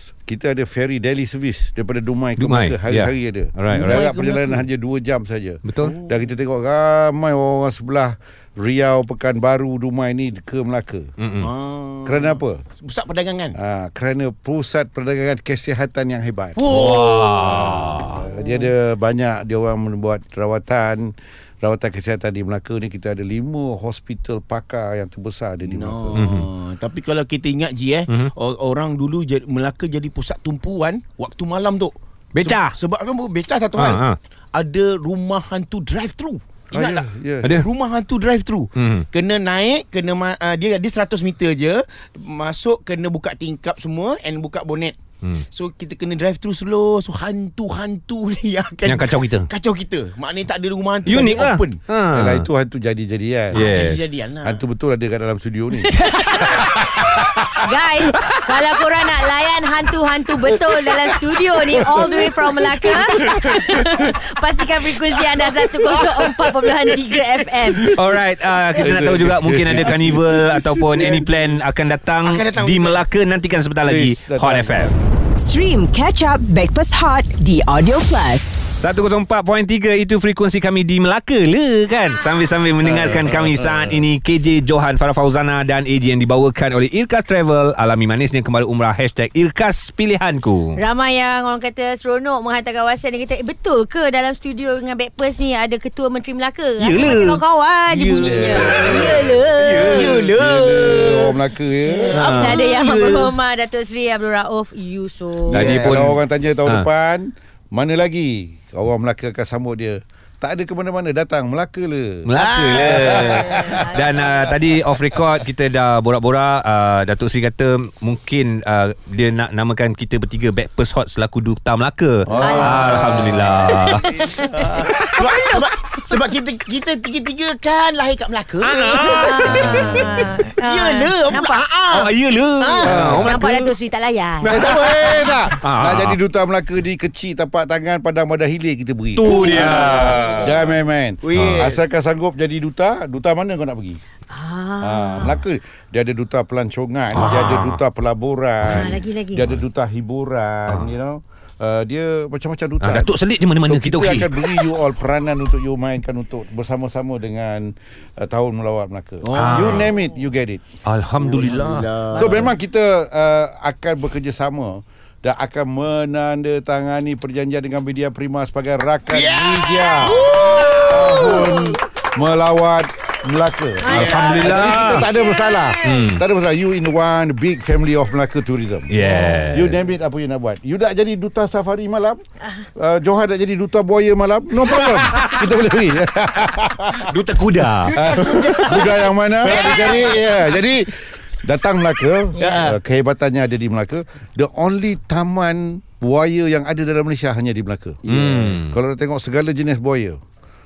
Kita ada ferry daily service daripada Dumai ke Dumai, Melaka hari-hari yeah. ada. Alright, alright. Jarak Dumai ke perjalanan hanya 2 jam saja. Betul. Dan kita tengok ramai orang sebelah Riau, Pekanbaru, Dumai ni ke Melaka. Hmm. Mm. Ah. Kerana apa? Pusat perdagangan. Ha, kerana pusat perdagangan kesihatan yang hebat. Ah. Ha, Dia ada banyak dia orang membuat rawatan rawatan kesihatan di Melaka ni kita ada lima hospital pakar yang terbesar ada di Melaka. No. Mhm. Mm-hmm. Tapi kalau kita ingat je eh, mm-hmm. orang dulu jadi, Melaka jadi pusat tumpuan waktu malam tu. Beca. Se- sebab kan becah satu Ha, hal. ha. Ada rumah hantu drive thru. Ingat Ah, tak? ya, ya. Ada. Rumah hantu drive thru. Hmm. Kena naik, kena ma- uh, dia dia 100 meter je, masuk kena buka tingkap semua and buka bonet. Hmm. So kita kena drive thru slow So hantu-hantu ni yang akan Yang kacau kita. Kacau kita Maknanya tak ada rumah hantu Unik tak ada lah Open ha. Yalah itu hantu jadi-jadian. Yeah. Yes. Jadi-jadian lah Hantu betul ada kat dalam studio ni. Guys, kalau korang nak layan hantu-hantu betul dalam studio ni all the way from Melaka, pastikan frekuensi anda 104.3 FM. Alright, uh, kita nak tahu juga mungkin ada carnival ataupun any plan akan datang, Akan datang. di Melaka nantikan sebentar lagi Please, datang. Hot FM. Stream Catch Up Backpass Hot di Audio Plus. 104.3 itu frekuensi kami di Melaka le kan Sambil-sambil mendengarkan kami saat ini KJ Johan Farah Fauzana dan AJ yang dibawakan oleh Irkas Travel Alami manisnya kembali umrah Hashtag Irkas Pilihanku Ramai yang orang kata seronok menghantar kawasan Dia kata eh, betul ke dalam studio dengan Backpers ni Ada Ketua Menteri Melaka Aku Yelah. macam kawan-kawan je bunyinya Yelah Yelah. Orang Melaka ya. Tak ada yang berhormat Datuk Seri Abdul Rauf Yusof Dan- Tadi Yeah. pun- Kalau orang tanya tahun Ha. ha. depan Mana lagi Orang Melaka akan sambut dia Tak ada ke mana-mana Datang Melaka le Melaka le Ah. Dan uh, tadi off record kita dah borak-borak uh, Datuk Sri kata mungkin uh, dia nak namakan kita bertiga Backpast Hot selaku Duta Melaka Ah. Ah, Alhamdulillah sebab, sebab, sebab kita kita tiga-tiga kan lahir kat Melaka. Ah. Ya, Ah. Yelah, Ah. Nampak? Oh iya le Ah, Nampak Datuk Sri tak layan Eh tak apa eh, tak Ah. Nak jadi duta Melaka ni Kecil tapak tangan Padang pada hilir kita beri Oh, dia Jangan main-main Ah. Yes. Asalkan sanggup jadi duta Duta mana kau nak pergi Ah. Melaka dia ada duta pelancongan, ah. dia ada duta Ah, pelaburan. lagi, lagi. Dia ada duta hiburan, ah. you know. Uh, dia macam-macam duta. Ah, Datuk Selit je mana-mana so, kita kita okey. akan beri you all peranan untuk you mainkan untuk bersama-sama dengan uh, tahun melawat Melaka. Oh. Ah. You name it, you get it. Alhamdulillah. So memang kita uh, akan bekerjasama dan akan menandatangani perjanjian dengan Media Prima sebagai rakan yeah! media tahun melawat Melaka. Alhamdulillah. Jadi kita lah. tak ada masalah. Hmm. Tak ada masalah. You in one big family of Melaka tourism. Yeah. You name it apa you nak buat. You nak jadi duta safari malam. Uh, Johan nak jadi duta buaya malam. No problem. kita boleh pergi. Duta kuda. Kuda yang mana Jadi ya Jadi Datang Melaka uh, Kehebatannya ada di Melaka The only taman Buaya yang ada dalam Malaysia Hanya di Melaka Hmm. yes. Kalau nak tengok segala jenis buaya